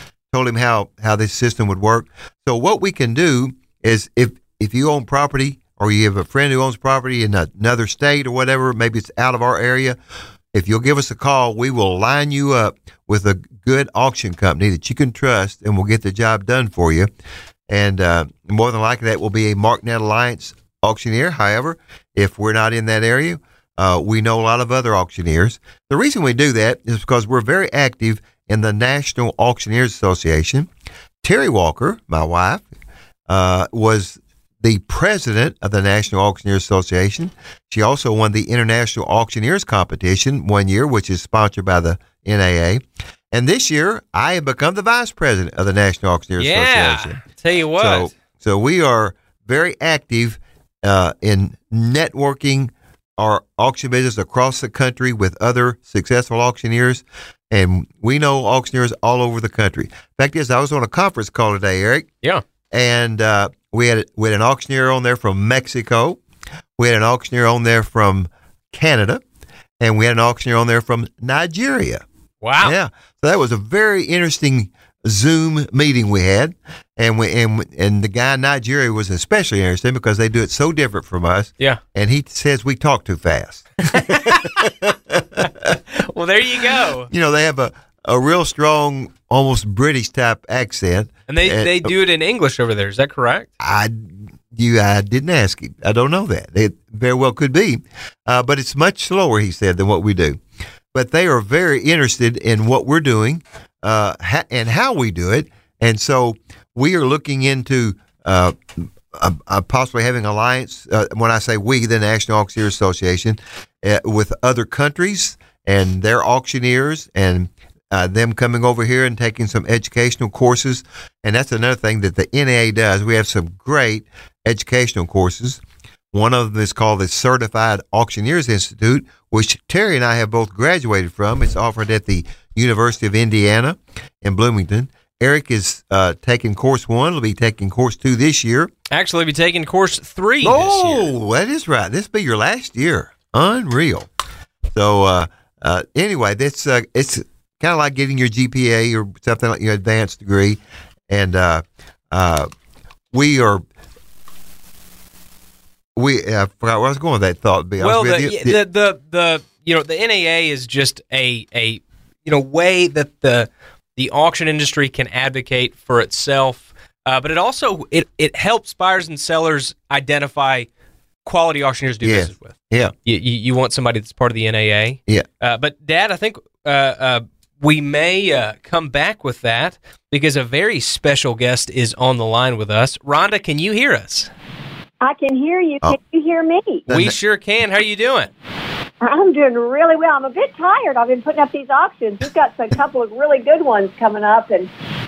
Told him how how this system would work. So what we can do is if if you own property or you have a friend who owns property in another state or whatever, maybe it's out of our area. If you'll give us a call, we will line you up with a good auction company that you can trust, and we'll get the job done for you. And uh, more than likely, that will be a MarkNet Alliance auctioneer. However, if we're not in that area, uh, we know a lot of other auctioneers. The reason we do that is because we're very active in the National Auctioneers Association. Terry Walker, my wife, uh, was the president of the National Auctioneers Association. She also won the International Auctioneers Competition one year, which is sponsored by the NAA. And this year, I have become the vice president of the National Auctioneers yeah. Association. Tell you what. So, so we are very active uh, in networking our auction business across the country with other successful auctioneers, and we know auctioneers all over the country. Fact is, I was on a conference call today, Eric, yeah. and uh, we had we had an auctioneer on there from Mexico, we had an auctioneer on there from Canada, and we had an auctioneer on there from Nigeria. Wow. Yeah. So that was a very interesting Zoom meeting we had, and we and and the guy in Nigeria was especially interesting because they do it so different from us. Yeah. And he says we talk too fast. Well, there you go. You know, they have a, a real strong, almost British type accent. And they, Uh, they do it in English over there. Is that correct? I you I didn't ask him. I don't know that. It very well could be, uh, but it's much slower, he said, than what we do. But they are very interested in what we're doing uh, ha- and how we do it, and so we are looking into. Uh, possibly having alliance. Uh, when I say we, the National Auctioneer Association, uh, with other countries and their auctioneers, and uh, them coming over here and taking some educational courses. And that's another thing that the NAA does. We have some great educational courses. One of them is called the Certified Auctioneers Institute, which Terry and I have both graduated from. It's offered at the University of Indiana in Bloomington. Eric is uh, taking course one. He'll be taking course two this year. Actually, be taking course three this year. Oh, that is right. This will be your last year. Unreal. So uh, uh, anyway, that's uh, it's kind of like getting your GPA or something like your advanced degree, and uh, uh, we are. We I forgot where I was going with that thought. Be Well, the, you. the the the you know the NAA is just a a you know way that the the auction industry can advocate for itself, uh, but it also it it helps buyers and sellers identify quality auctioneers to do Yes. business with. yeah, You, you you want somebody that's part of the NAA. Yeah. Uh, but Dad, I think uh, uh, we may uh, come back with that because a very special guest is on the line with us. Rhonda, can you hear us? I can hear you. Oh. Can you hear me? We sure can. How are you doing? I'm doing really well. I'm a bit tired. I've been putting up these auctions. We've got a couple of really good ones coming up, and